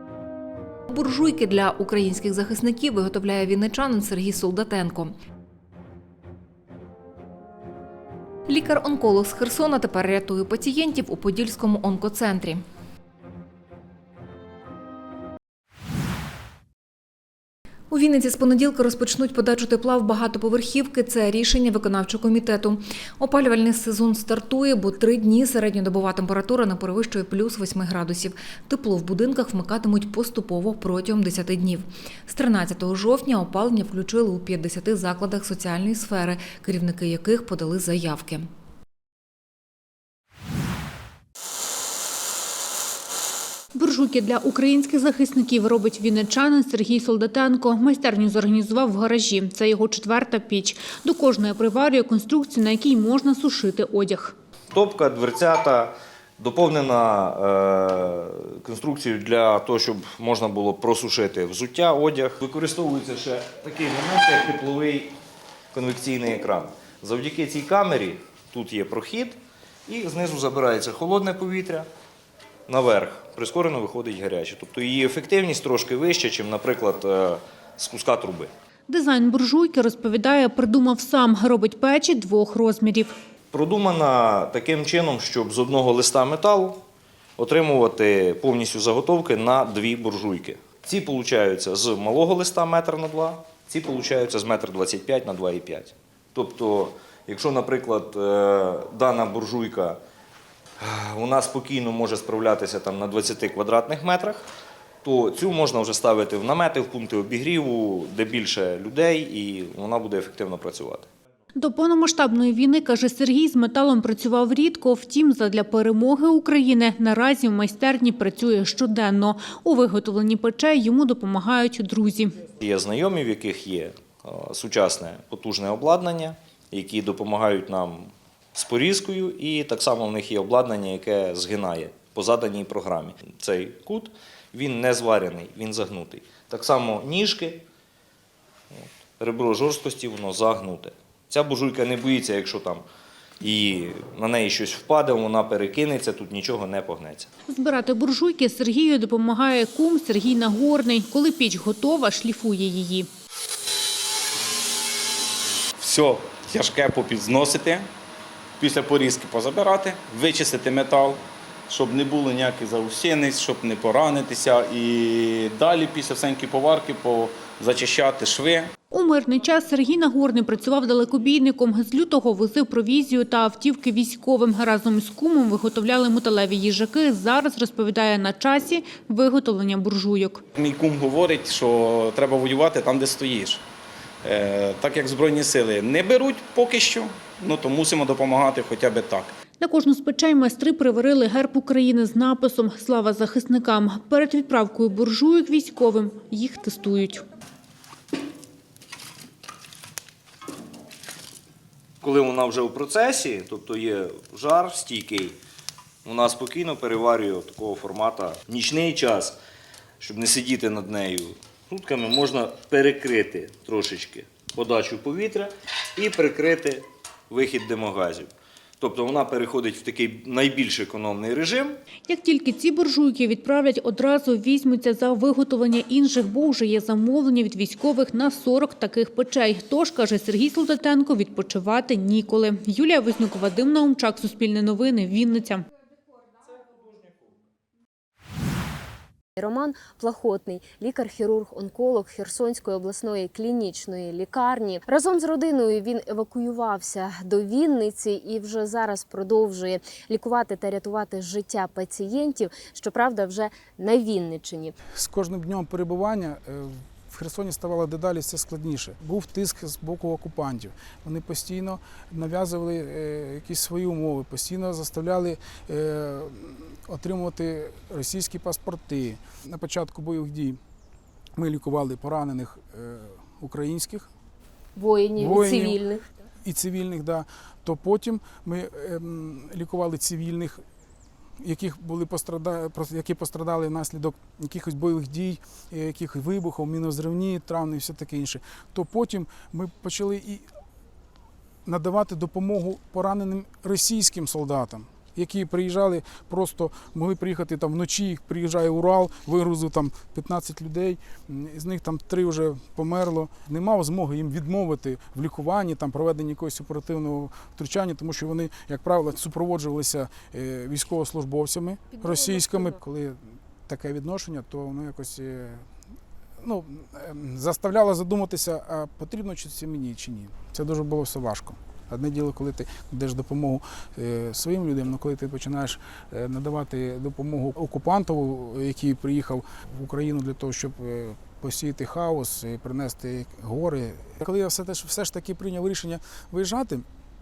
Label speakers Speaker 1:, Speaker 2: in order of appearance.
Speaker 1: Буржуйки для українських захисників виготовляє вінничанин Сергій Солдатенко. Лікар-онколог з Херсона тепер рятує пацієнтів у Подільському онкоцентрі. У Вінниці з понеділка розпочнуть подачу тепла в багатоповерхівки. Це рішення виконавчого комітету. Опалювальний сезон стартує, бо три дні середньодобова температура не перевищує плюс 8 градусів. Тепло в будинках вмикатимуть поступово протягом 10 днів. З 13 жовтня опалення включили у 50 закладах соціальної сфери, керівники яких подали заявки.
Speaker 2: Буржуйки для українських захисників робить вінничанин Сергій Солдатенко. Майстерню зорганізував в гаражі. Це його четверта піч. До кожної приварює конструкцію, на якій можна сушити одяг.
Speaker 3: Топка, дверцята, доповнена е, конструкцією для того, щоб можна було просушити взуття, одяг. Використовується ще такий момент, як тепловий конвекційний екран. Завдяки цій камері тут є прохід, і знизу забирається холодне повітря наверх. Прискорено виходить гаряче. Тобто її ефективність трошки вища, ніж, наприклад, е, з куска труби.
Speaker 2: Дизайн буржуйки, розповідає, придумав сам. Робить печі двох розмірів.
Speaker 3: Продумана таким чином, щоб з одного листа металу отримувати повністю заготовки на дві буржуйки. Ці получаються з малого листа метр на 2, ці получаються з метр 25 на 2,5. Тобто, якщо, наприклад, е, дана буржуйка е, вона спокійно може справлятися там на 20 квадратних метрах, то цю можна вже ставити в намети, в пункти обігріву, де більше людей, і вона буде ефективно працювати.
Speaker 2: До повномасштабної війни, каже Сергій, з металом працював рідко. Втім, задля перемоги України наразі в майстерні працює щоденно. У виготовленні печей йому допомагають друзі.
Speaker 3: Є знайомі, в яких є е, сучасне потужне обладнання, які допомагають нам з порізкою, і так само в них є обладнання, яке згинає по заданій програмі. Цей кут він не зварений, він загнутий. Так само ніжки, от, ребро жорсткості, воно загнуте. Ця буржуйка не боїться, якщо там її, на неї щось впаде, вона перекинеться, тут нічого не погнеться.
Speaker 2: Збирати буржуйки Сергію допомагає кум Сергій Нагорний. Коли піч готова, шліфує її.
Speaker 4: все тяжке попідзносити, після порізки позабирати, вичистити метал, щоб не було ніяких заусениць, щоб не поранитися. І далі після всенької поварки зачищати шви.
Speaker 2: У мирний час Сергій Нагорний працював далекобійником. З лютого возив провізію та автівки військовим. Разом із кумом виготовляли металеві їжаки. Зараз, розповідає, на часі виготовлення буржуйок.
Speaker 4: Мій кум говорить, що треба воювати там, де стоїш. Е, Так як Збройні сили не беруть поки що, ну то мусимо допомагати хоча б так.
Speaker 2: На кожну з печей майстри приварили герб України з написом «Слава захисникам». Перед відправкою буржуйок військовим їх тестують.
Speaker 3: Коли вона вже у процесі, тобто є жар стійкий, вона спокійно переварює такого формату нічний час, щоб не сидіти над нею. Сутками можна перекрити трошечки подачу повітря і прикрити вихід димогазів. Тобто вона переходить в такий найбільш економний режим,
Speaker 2: Як тільки ці буржуйки відправлять, одразу візьмуться за виготовлення інших, бо вже є замовлення від військових на 40 таких печей. Тож, каже Сергій Солдатенко, відпочивати ніколи. Юлія Виснюк, Вадим Наумчак, Суспільне новини, Вінниця.
Speaker 5: Роман Плахотний, лікар-хірург-онколог Херсонської обласної клінічної лікарні. Разом з родиною він евакуювався до Вінниці і вже зараз продовжує лікувати та рятувати життя пацієнтів. Щоправда, вже на Вінниччині.
Speaker 6: З кожним днем перебування е, в Херсоні ставало дедалі все складніше. Був тиск з боку окупантів. Вони постійно нав'язували е, якісь свої умови, постійно заставляли е, отримувати російські паспорти. На початку бойових дій ми лікували поранених е, українських
Speaker 5: Воїнів,
Speaker 6: Воїнів.
Speaker 5: цивільних.
Speaker 6: і цивільних, да, то потім ми ем, лікували цивільних, яких були пострада... просто- які пострадали внаслідок якихось бойових дій, е, якихось вибухів, мінозривні травми і все таке інше. То потім ми почали і надавати допомогу пораненим російським солдатам. Які приїжджали, просто могли приїхати там вночі, приїжджає Урал, вигрузив там 15 людей, з них там три вже померло. Не мав змоги їм відмовити в лікуванні, там проведенні якогось оперативного втручання, тому що вони, як правило, супроводжувалися е, військовослужбовцями російськими. Коли таке відношення, то воно якось. е, Ну, ем, заставляло задуматися, а потрібно чи це мені чи ні. Це дуже було все важко. Одне діло, коли ти даєш допомогу е, своїм людям, але коли ти починаєш е, надавати допомогу окупанту, який приїхав в Україну для того, щоб е, посіяти хаос і принести гори. Коли я все, теж, все ж таки прийняв рішення виїжджати,